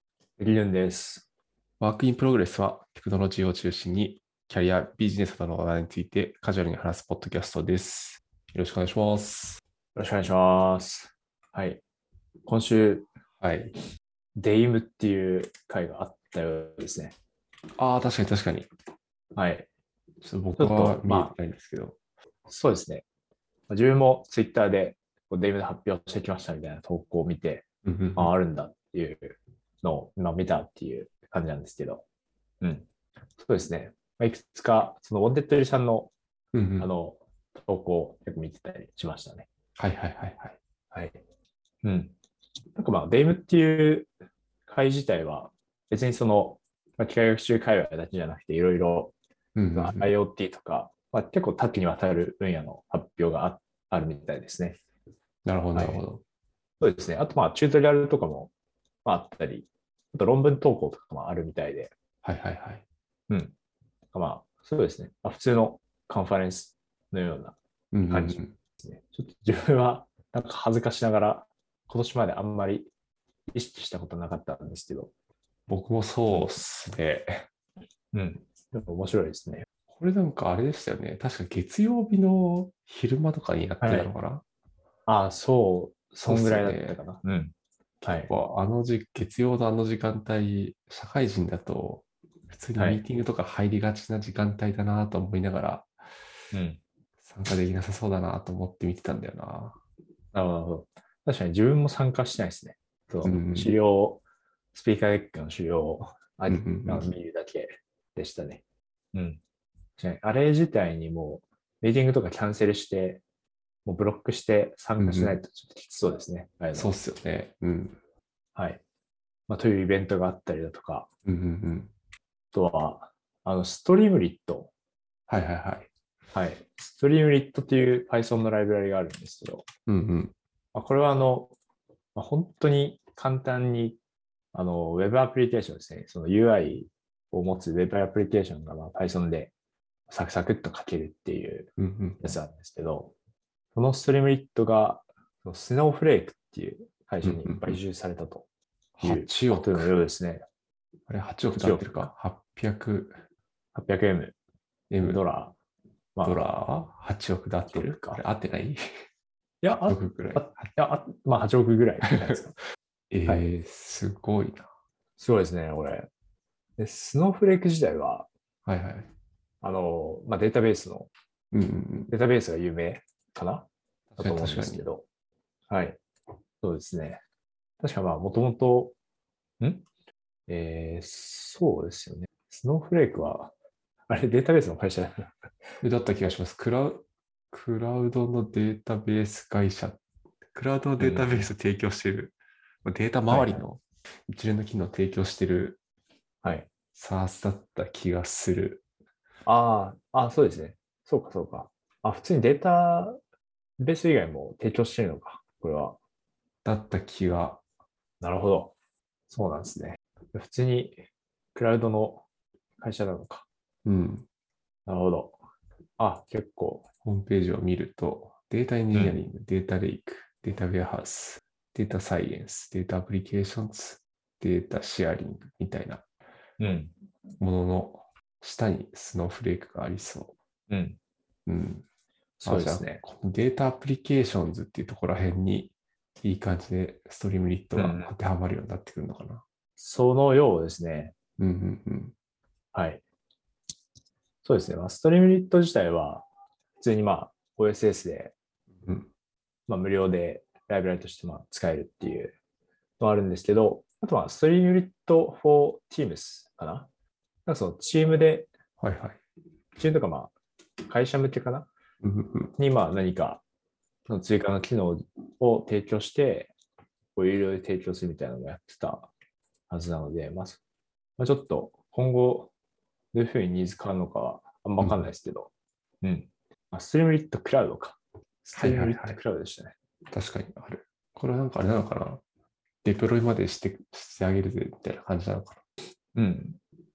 リルンです。ワークインプログレスは、テクノロジーを中心に、キャリア、ビジネスなどの話題についてカジュアルに話すポッドキャストです。よろしくお願いします。よろしくお願いします。はい。今週、はい。デイムっていう回があったようですね。ああ、確かに確かに。はい。ちょっと僕ちょっはと見まえあてないんですけど。そうですね。自分もツイッターでこうデイムで発表してきましたみたいな投稿を見て、うんうんああ、るんだっていうのを今見たっていう感じなんですけど。うん。そうですね。まあいくつか、その、ウォンテッドリーさんの、うんうんあの、投稿をよく見てたりしましたね。はいはいはいはい。はい。うん。なんかまあ、デイムっていう会自体は、別にその、まあ、機械学習会話だけじゃなくて、いろいろ、うんうんうんまあ IoT とか、まあ、結構多岐にわたる分野の発表がああるみたいですね。なるほど、なるほど。そうですね。あと、まあ、チュートリアルとかも、まあ、あったり、あと論文投稿とかもあるみたいで、はいはいはい。まあ、そうですね。まあ、普通のカンファレンスのようなうんうんうん感じですね。ちょっと自分は、なんか恥ずかしながら、今年まであんまり意識したことなかったんですけど、僕もそうっすね。うん。でも面白いですね。これなんかあれでしたよね。確か月曜日の昼間とかにやってたのかな、ああ、そう、そそうっんすぐよねらいだったかな。うん。はい。こうあの時月曜のあの時間帯、社会人だと普通にミはいーティングとか入りがちな時間帯だなと思いながら、うん。参加できなさそうだなと思って見てたんだよな。なるほど。確かに自分も参加してないですね。そううんうん資料を、スピーカーデックの資料をあうんりうんうんあの見るだけでしたね。うん。確かにあれ自体にもう、ミーティングとかキャンセルして、もうブロックして参加しないとちょっときつそうですね。ああいのそうっすよね。うん。はい。まあ、というイベントがあったりだとか、うんうんうん。あとは、あの、ストリームリットはいはいはい。はい。ストリームリットっていう Python のライブラリがあるんですけど、うんうん。まあ、これはあの、まあ、本当に簡単にあの Web アプリケーションですね。その UI を持つ Web アプリケーションがまあ Python でサクサクっと書けるっていううんうん。やつなんですけど、そのストリームリットがそのスノーフレークっていう会社に買収されたという8こと億。のようですね。あれ8億だってるか。800M 800M ドラまあドラー ?8 億だってる8億かあれ合ってないいや、あ ?8 億くらいあ。いやあまあ8億ぐらいじゃないですか。えはー、すごいな。すごいですね、これ。で、スノーフレーク自体は、はいはい。あの、まあ、データベースの、うんうんうん。データベースが有名かなだと思うん確かでにすけど。はい。そうですね。確かまあ、もともと、んえー、そうですよね。スノーフレークは、あれ、データベースの会社だな。だった気がします。クラウクラウドのデータベース会社、クラウドのデータベースを提供している、まあデータ周りの一連の機能を提供しているはい。 SARS だった気がする。ああ、あそうですね。そうか、そうか。あ、普通にデータベース以外も提供してるのか、これは。だった気が。なるほど。そうなんですね。普通にクラウドの会社なのか。うん。なるほど。あ、結構。ホームページを見ると、データエンジニアリング、データレイク、データウェアハウス、データサイエンス、データアプリケーションズ、データシェアリングみたいなうん。ものの下にスノーフレークがありそうん。う。うん。そうですね。あ。じゃあこのデータアプリケーションズっていうところら辺にいい感じでストリームリットが当てはまるようになってくるのかな。そのようですね。うんうんうん。はい。そうですね。まあ、ストリームリット自体は、普通にまあ、OSS で、うんまあ、無料でライブラリとしてまあ使えるっていうのはあるんですけど、あとは、ストリームリット for Teams かな。なんかそのチームで、はいはい。チームとかまあ、会社向けかな。うんうんうんにまあ何かその追加の機能を提供して、こう有料で提供するみたいなのもやってたはずなので、まあ、そまあ、ちょっと今後どういうふうにニーズ変わるのかはあんま分かんないですけど、うん。あストリームリットクラウドか。ストリームリットクラウドでしたね。確かにある。これはなんかあれなのかな。デプロイまでしてしてあげるぜみたいな感じなのかうん。